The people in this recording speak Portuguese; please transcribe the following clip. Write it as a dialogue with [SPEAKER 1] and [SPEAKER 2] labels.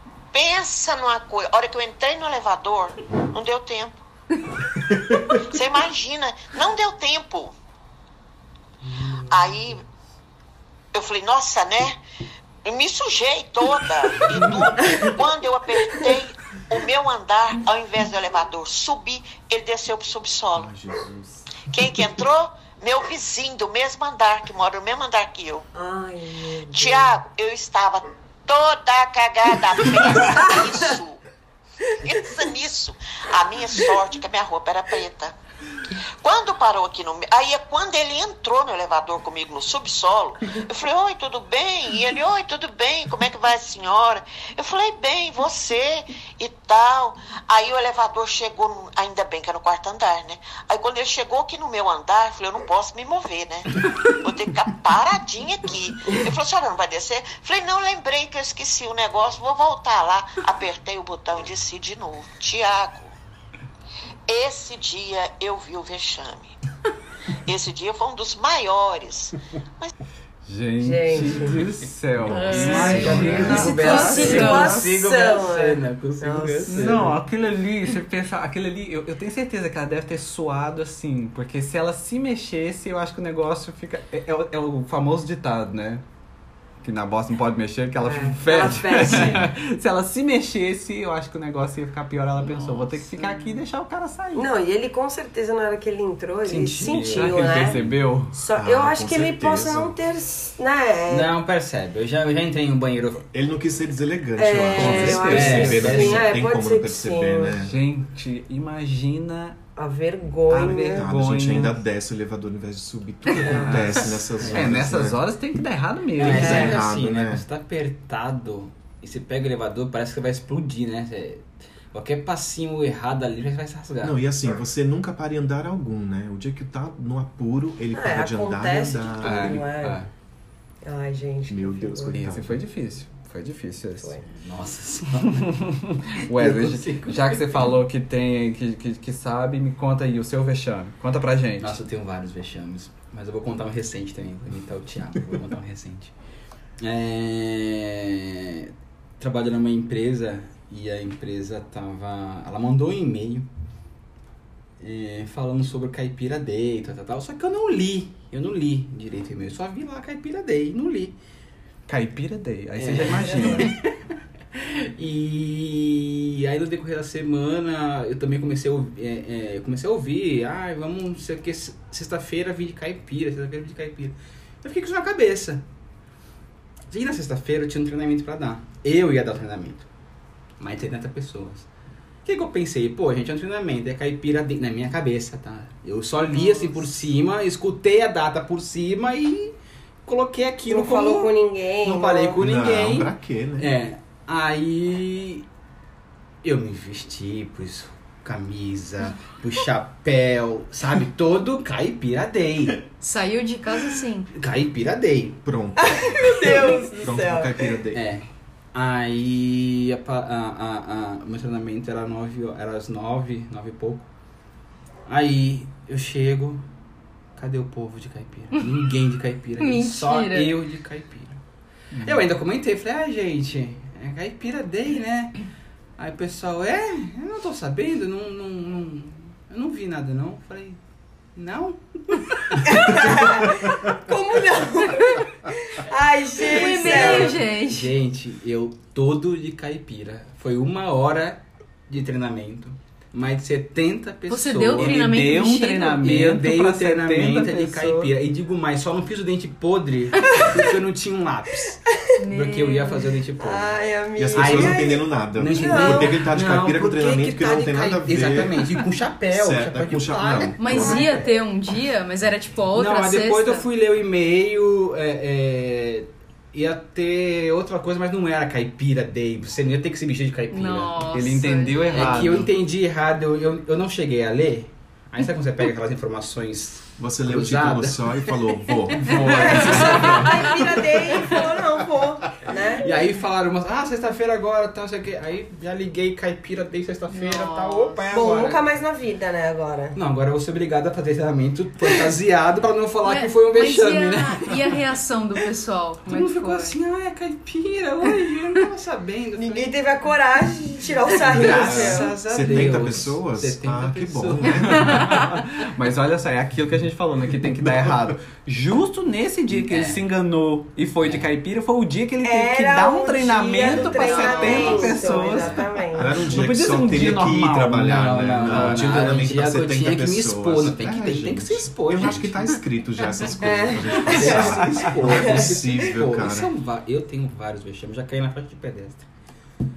[SPEAKER 1] pensa numa coisa. A hora que eu entrei no elevador, não deu tempo. Você imagina, não deu tempo. Aí eu falei, nossa, né? Eu me sujei toda e tudo. Quando eu apertei o meu andar, ao invés do elevador subir, ele desceu pro subsolo.
[SPEAKER 2] Ai, Jesus.
[SPEAKER 1] Quem que entrou? Meu vizinho do mesmo andar, que mora no mesmo andar que eu.
[SPEAKER 3] Ai.
[SPEAKER 1] Tiago, eu estava toda cagada. Pensa nisso. Pensa nisso. A minha sorte é que a minha roupa era preta. Quando parou aqui no. Aí é quando ele entrou no elevador comigo no subsolo. Eu falei, oi, tudo bem? E ele, oi, tudo bem? Como é que vai a senhora? Eu falei, bem, você e tal. Aí o elevador chegou, ainda bem que era no quarto andar, né? Aí quando ele chegou aqui no meu andar, eu falei, eu não posso me mover, né? Vou ter que ficar paradinha aqui. Ele falou, senhora não vai descer? Eu falei, não, lembrei que eu esqueci o negócio, vou voltar lá. Apertei o botão e desci de novo. Tiago, esse dia eu vi o vexame. Esse dia foi um dos maiores.
[SPEAKER 4] Gente,
[SPEAKER 3] Gente.
[SPEAKER 4] do céu.
[SPEAKER 3] É.
[SPEAKER 5] cena, consigo ver a
[SPEAKER 3] Nossa.
[SPEAKER 5] cena.
[SPEAKER 4] Não, aquilo ali, você pensa, aquilo ali, eu, eu tenho certeza que ela deve ter suado assim, porque se ela se mexesse, eu acho que o negócio fica. É, é o- é o famoso ditado, né? Que na bosta não pode mexer, que ela
[SPEAKER 3] É,
[SPEAKER 4] fede.
[SPEAKER 3] ela fede.
[SPEAKER 4] se ela se mexesse, eu acho que o negócio ia ficar pior. Ela pensou, vou ter que ficar aqui e deixar o cara sair.
[SPEAKER 3] Não, e ele com certeza, na hora que ele entrou, ele
[SPEAKER 5] Sentiu.
[SPEAKER 4] Que ele
[SPEAKER 3] né?
[SPEAKER 4] percebeu?
[SPEAKER 3] Só,
[SPEAKER 2] Ah,
[SPEAKER 3] eu acho
[SPEAKER 2] com
[SPEAKER 3] que ele
[SPEAKER 2] certeza.
[SPEAKER 3] possa não ter, né?
[SPEAKER 5] Não, percebe. Eu já, eu já entrei em um banheiro.
[SPEAKER 2] Ele não quis ser deselegante,
[SPEAKER 3] É,
[SPEAKER 2] eu acho.
[SPEAKER 5] que
[SPEAKER 2] né?
[SPEAKER 5] sim,
[SPEAKER 2] Não
[SPEAKER 3] é,
[SPEAKER 2] tem como não perceber,
[SPEAKER 3] sim.
[SPEAKER 2] né?
[SPEAKER 4] Gente, imagina.
[SPEAKER 3] A vergonha.
[SPEAKER 4] A ver-
[SPEAKER 2] Ah, a gente
[SPEAKER 4] Vergonha.
[SPEAKER 2] ainda desce o elevador ao invés de subir. Tudo acontece nessas horas.
[SPEAKER 4] É, nessas
[SPEAKER 2] né?
[SPEAKER 4] horas tem que dar errado mesmo.
[SPEAKER 2] É,
[SPEAKER 5] é,
[SPEAKER 2] errado,
[SPEAKER 5] assim, né?
[SPEAKER 2] né?
[SPEAKER 5] Você tá apertado e você pega o elevador, parece que vai explodir, né? Você- qualquer passinho errado ali já vai se rasgar.
[SPEAKER 2] Não, e assim, você nunca para em andar algum, né? O dia que tá no apuro, ele
[SPEAKER 3] É,
[SPEAKER 2] para de andar e andar.
[SPEAKER 3] tudo.
[SPEAKER 4] É,
[SPEAKER 3] Não é?
[SPEAKER 4] é.
[SPEAKER 3] Ai, gente.
[SPEAKER 2] Meu
[SPEAKER 3] que
[SPEAKER 2] Deus,
[SPEAKER 3] vergonha.
[SPEAKER 4] Esse foi difícil. Foi difícil esse.
[SPEAKER 3] Foi.
[SPEAKER 5] Nossa senhora.
[SPEAKER 4] Wesley, já que você falou que tem, que, que, que sabe, me conta aí o seu vexame. Conta pra gente.
[SPEAKER 5] Nossa, eu tenho vários vexames. Mas eu vou contar um recente também, vou imitar o Thiago. Vou contar um recente. É... Trabalho numa empresa e a empresa tava. Ela mandou um e-mail é, falando sobre o Caipira Day, tal, tal, tal. Só que eu não li. Eu não li direito o e-mail. Só vi lá Caipira Day, não li.
[SPEAKER 4] Caipira Day. Aí você
[SPEAKER 5] É.
[SPEAKER 4] já imagina.
[SPEAKER 5] E aí no decorrer da semana eu também comecei a ouvir, é, é, eu comecei a ouvir, ah, vamos, não sei o que, sexta-feira vir de caipira, sexta-feira vir de caipira. Eu fiquei com isso na cabeça. E na sexta-feira eu tinha um treinamento pra dar. Eu ia dar o treinamento. Mais 30 pessoas. O que, que eu pensei? Pô, gente, é um treinamento, é caipira de... na minha cabeça, tá? Eu só li assim por cima, escutei a data por cima e coloquei aquilo
[SPEAKER 3] Não
[SPEAKER 5] como...
[SPEAKER 3] falou com ninguém.
[SPEAKER 5] Não falei com ninguém.
[SPEAKER 2] Não, pra quê, né?
[SPEAKER 5] É, aí eu me vesti, pus camisa, o chapéu, sabe? Todo caipira day.
[SPEAKER 6] Saiu de casa assim.
[SPEAKER 5] Caipira day.
[SPEAKER 2] Pronto.
[SPEAKER 3] Meu Deus do
[SPEAKER 2] Pronto pro
[SPEAKER 3] céu.
[SPEAKER 2] caipira dele.
[SPEAKER 5] É. Aí a, a, a, a- o meu treinamento era, nove, era às nove, nove e pouco. Aí eu chego, cadê o povo de caipira? Ninguém de caipira, só eu de caipira. Eu ainda comentei, falei, ah gente, é caipira day, né? Aí o pessoal, é, eu não tô sabendo, não, não, não, eu não vi nada não. Falei, não?
[SPEAKER 3] Como não? Ai, gente.
[SPEAKER 6] e-mail, gente.
[SPEAKER 5] Gente, eu todo de caipira. Foi uma hora de treinamento. Mais de 70 pessoas.
[SPEAKER 6] Você deu o treinamento
[SPEAKER 4] deu um treinamento.
[SPEAKER 5] Eu dei o treinamento
[SPEAKER 4] 70
[SPEAKER 5] de
[SPEAKER 4] pessoas.
[SPEAKER 5] caipira. E digo mais, só não fiz o dente podre porque eu não tinha um lápis. Porque eu ia fazer o dente podre.
[SPEAKER 3] Ai,
[SPEAKER 2] E as pessoas não entendendo nada.
[SPEAKER 5] Não entendeu?
[SPEAKER 2] Por que que ele tá de
[SPEAKER 5] Não,
[SPEAKER 2] caipira com
[SPEAKER 5] que
[SPEAKER 2] treinamento
[SPEAKER 5] que
[SPEAKER 2] que,
[SPEAKER 5] tá
[SPEAKER 2] não
[SPEAKER 5] de
[SPEAKER 2] tem nada a ver?
[SPEAKER 5] Exatamente, e com chapéu,
[SPEAKER 2] Certo,
[SPEAKER 5] chapéu
[SPEAKER 2] é com cha-
[SPEAKER 5] palha.
[SPEAKER 2] não.
[SPEAKER 6] Mas ia ter um dia, mas era tipo outra
[SPEAKER 5] não, mas
[SPEAKER 6] sexta.
[SPEAKER 5] depois eu fui ler o e-mail, é, é, ia ter outra coisa, mas não era caipira day. Você não ia ter que se vestir de caipira.
[SPEAKER 6] Nossa.
[SPEAKER 4] Ele entendeu errado.
[SPEAKER 5] É que eu entendi errado, eu, eu, eu não cheguei a ler. Aí sabe quando você pega aquelas informações?
[SPEAKER 2] Você leu o título só e falou, vou.
[SPEAKER 3] Ai, vira dei e falou, não, vou. Né?
[SPEAKER 5] E aí falaram umas, ah, sexta-feira agora, tal, sei o quê. Aí já liguei caipira day sexta-feira, tal, opa, é
[SPEAKER 3] Bom,
[SPEAKER 5] agora.
[SPEAKER 3] nunca mais na vida, né, agora.
[SPEAKER 5] Não, agora eu vou ser obrigado a fazer treinamento fantasiado pra não falar
[SPEAKER 6] Mas-
[SPEAKER 5] que foi um
[SPEAKER 6] mas
[SPEAKER 5] vexame,
[SPEAKER 6] e a,
[SPEAKER 5] né?
[SPEAKER 6] E a reação do pessoal?
[SPEAKER 5] Todo
[SPEAKER 6] Como é
[SPEAKER 5] mundo
[SPEAKER 6] que
[SPEAKER 5] ficou
[SPEAKER 6] foi?
[SPEAKER 5] assim, ah, é caipira hoje, eu não tava sabendo. Eu
[SPEAKER 3] Ninguém teve a coragem de tirar o sarrinho.
[SPEAKER 5] Graças
[SPEAKER 3] meu.
[SPEAKER 5] a
[SPEAKER 2] 70
[SPEAKER 5] Deus.
[SPEAKER 2] pessoas?
[SPEAKER 5] 70
[SPEAKER 2] ah, que bom,
[SPEAKER 5] pessoas.
[SPEAKER 2] né?
[SPEAKER 4] Mas olha só, é aquilo que a gente falou, né? Que tem que dar errado. Justo nesse dia que ele se enganou e foi de caipira, foi o dia que ele teve que
[SPEAKER 3] Era
[SPEAKER 4] dar
[SPEAKER 3] o
[SPEAKER 4] um treinamento pra 70
[SPEAKER 3] treinamento,
[SPEAKER 4] pessoas.
[SPEAKER 3] Exatamente.
[SPEAKER 2] Não era um dia
[SPEAKER 4] podia
[SPEAKER 2] que
[SPEAKER 4] ser
[SPEAKER 2] só
[SPEAKER 4] um dia
[SPEAKER 2] que ir
[SPEAKER 4] normal.
[SPEAKER 2] trabalhar,
[SPEAKER 5] Não,
[SPEAKER 2] né?
[SPEAKER 5] não, não,
[SPEAKER 2] tinha
[SPEAKER 5] não.
[SPEAKER 2] treinamento
[SPEAKER 5] Dia
[SPEAKER 2] pra
[SPEAKER 5] que eu
[SPEAKER 2] 70
[SPEAKER 5] tinha que me
[SPEAKER 2] pessoas.
[SPEAKER 5] expor, não tem que- tem- tem que se expor,
[SPEAKER 2] Eu
[SPEAKER 5] gente.
[SPEAKER 2] acho que tá escrito já essas coisas
[SPEAKER 3] É.
[SPEAKER 5] que se expor,
[SPEAKER 2] Não é
[SPEAKER 5] que se
[SPEAKER 2] possível, cara.
[SPEAKER 5] Eu tenho vários vexames, já caí na faixa de pedestre.